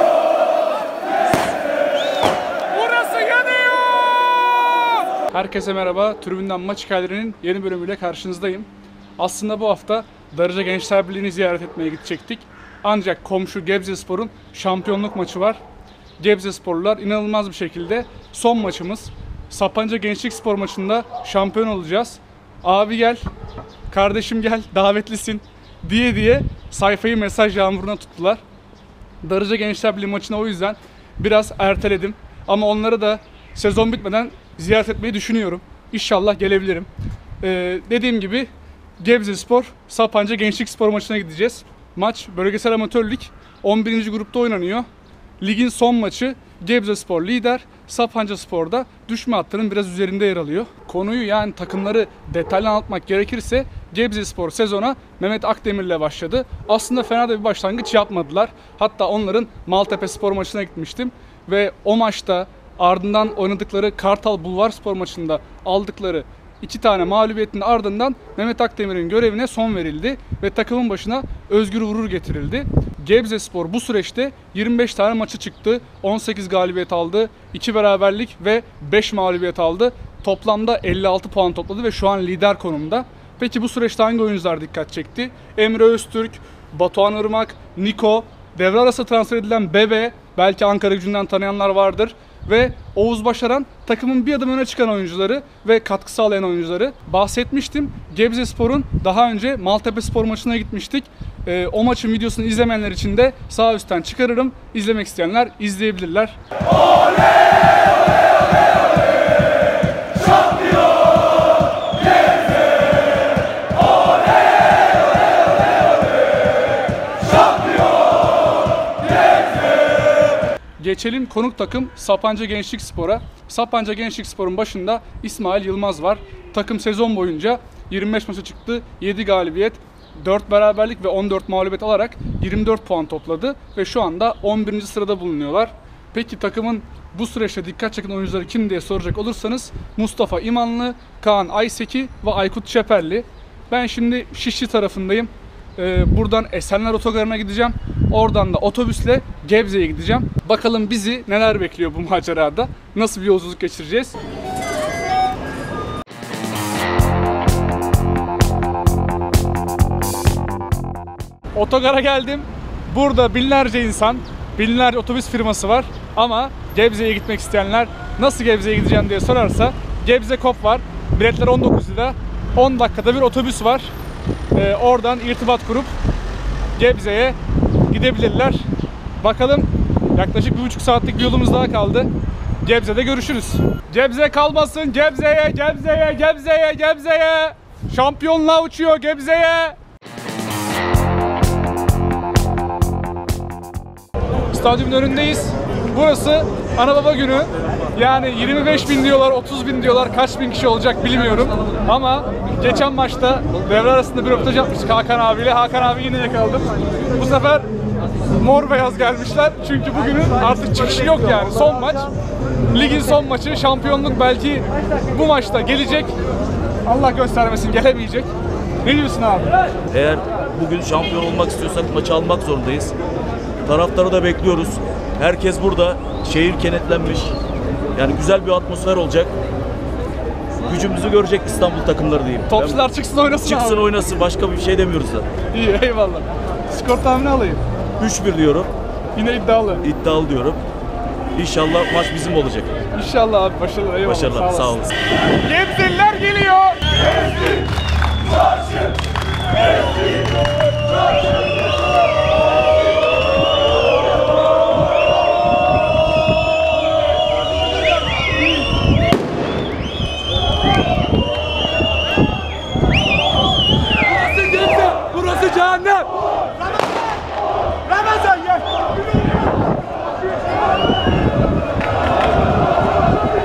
Burası yanıyor. Herkese merhaba. Tribünden Maç Hikayelerinin yeni bölümüyle karşınızdayım. Aslında bu hafta Darıca Gençler Birliği'ni ziyaret etmeye gidecektik. Ancak komşu Gebze Spor'un şampiyonluk maçı var. Gebze Sporlular inanılmaz bir şekilde son maçımız. Sapanca Gençlik Spor maçında şampiyon olacağız. Abi gel, kardeşim gel, davetlisin diye diye sayfayı mesaj yağmuruna tuttular. Darıca Gençler Birliği maçını o yüzden biraz erteledim. Ama onları da sezon bitmeden ziyaret etmeyi düşünüyorum. İnşallah gelebilirim. Ee, dediğim gibi Gebze Spor, Sapanca Gençlik Spor maçına gideceğiz. Maç bölgesel amatör lig 11. grupta oynanıyor. Ligin son maçı Gebze Spor lider, Sapanca Spor da düşme hattının biraz üzerinde yer alıyor. Konuyu yani takımları detaylı anlatmak gerekirse Gebze Spor sezona Mehmet Akdemir'le başladı. Aslında fena da bir başlangıç yapmadılar. Hatta onların Maltepe Spor maçına gitmiştim ve o maçta ardından oynadıkları Kartal Bulvar Spor maçında aldıkları iki tane mağlubiyetin ardından Mehmet Akdemir'in görevine son verildi ve takımın başına Özgür Vurur getirildi. Gebze Spor bu süreçte 25 tane maçı çıktı. 18 galibiyet aldı, 2 beraberlik ve 5 mağlubiyet aldı. Toplamda 56 puan topladı ve şu an lider konumda. Peki bu süreçte hangi oyuncular dikkat çekti? Emre Öztürk, Batuhan Irmak, Niko, devre arası transfer edilen Bebe, belki Ankara gücünden tanıyanlar vardır ve Oğuz Başaran takımın bir adım öne çıkan oyuncuları ve katkı sağlayan oyuncuları. Bahsetmiştim. Gebze Spor'un daha önce Maltepe Spor maçına gitmiştik. Ee, o maçın videosunu izlemeyenler için de sağ üstten çıkarırım. İzlemek isteyenler izleyebilirler. Geçelim konuk takım Sapanca Gençlik Spor'a. Sapanca Gençlik Spor'un başında İsmail Yılmaz var. Takım sezon boyunca 25 maça çıktı. 7 galibiyet, 4 beraberlik ve 14 mağlubiyet alarak 24 puan topladı ve şu anda 11. sırada bulunuyorlar. Peki takımın bu süreçte dikkat çeken oyuncuları kim diye soracak olursanız Mustafa İmanlı, Kaan Ayseki ve Aykut Çeperli. Ben şimdi Şişli tarafındayım. Ee, buradan Esenler Otogarı'na gideceğim. Oradan da otobüsle Gebze'ye gideceğim. Bakalım bizi neler bekliyor bu macerada. Nasıl bir yolculuk geçireceğiz? Otogara geldim. Burada binlerce insan, binlerce otobüs firması var. Ama Gebze'ye gitmek isteyenler nasıl Gebze'ye gideceğim diye sorarsa Gebze Kop var. Biletler 19 lira. 10 dakikada bir otobüs var. Ee, oradan irtibat kurup Gebze'ye gidebilirler. Bakalım yaklaşık bir buçuk saatlik bir yolumuz daha kaldı. Gebze'de görüşürüz. Gebze kalmasın. Gebze'ye, Gebze'ye, Gebze'ye, Gebze'ye. Şampiyonluğa uçuyor Gebze'ye. Stadyumun önündeyiz. Burası ana baba günü. Yani 25 bin diyorlar, 30 bin diyorlar. Kaç bin kişi olacak bilmiyorum. Ama geçen maçta devre arasında bir röportaj yapmıştık Hakan abiyle. Hakan abi yine yakaladım. Bu sefer mor beyaz gelmişler. Çünkü bugünün artık çıkışı yok yani. Son maç. Ligin son maçı. Şampiyonluk belki bu maçta gelecek. Allah göstermesin gelemeyecek. Ne diyorsun abi? Eğer bugün şampiyon olmak istiyorsak maçı almak zorundayız. Taraftarı da bekliyoruz. Herkes burada. Şehir kenetlenmiş. Yani güzel bir atmosfer olacak. Gücümüzü görecek İstanbul takımları diyeyim. Topçular çıksın oynasın Ben- çıksın abi. oynasın. Başka bir şey demiyoruz da. İyi eyvallah. Skor tahmini alayım. 3-1 diyorum. Yine iddialı. İddialı diyorum. İnşallah maç bizim olacak. İnşallah abi başarılar eyvallah. Başarılar. Sağ olasın. olasın. Gebzeliler geliyor. Burası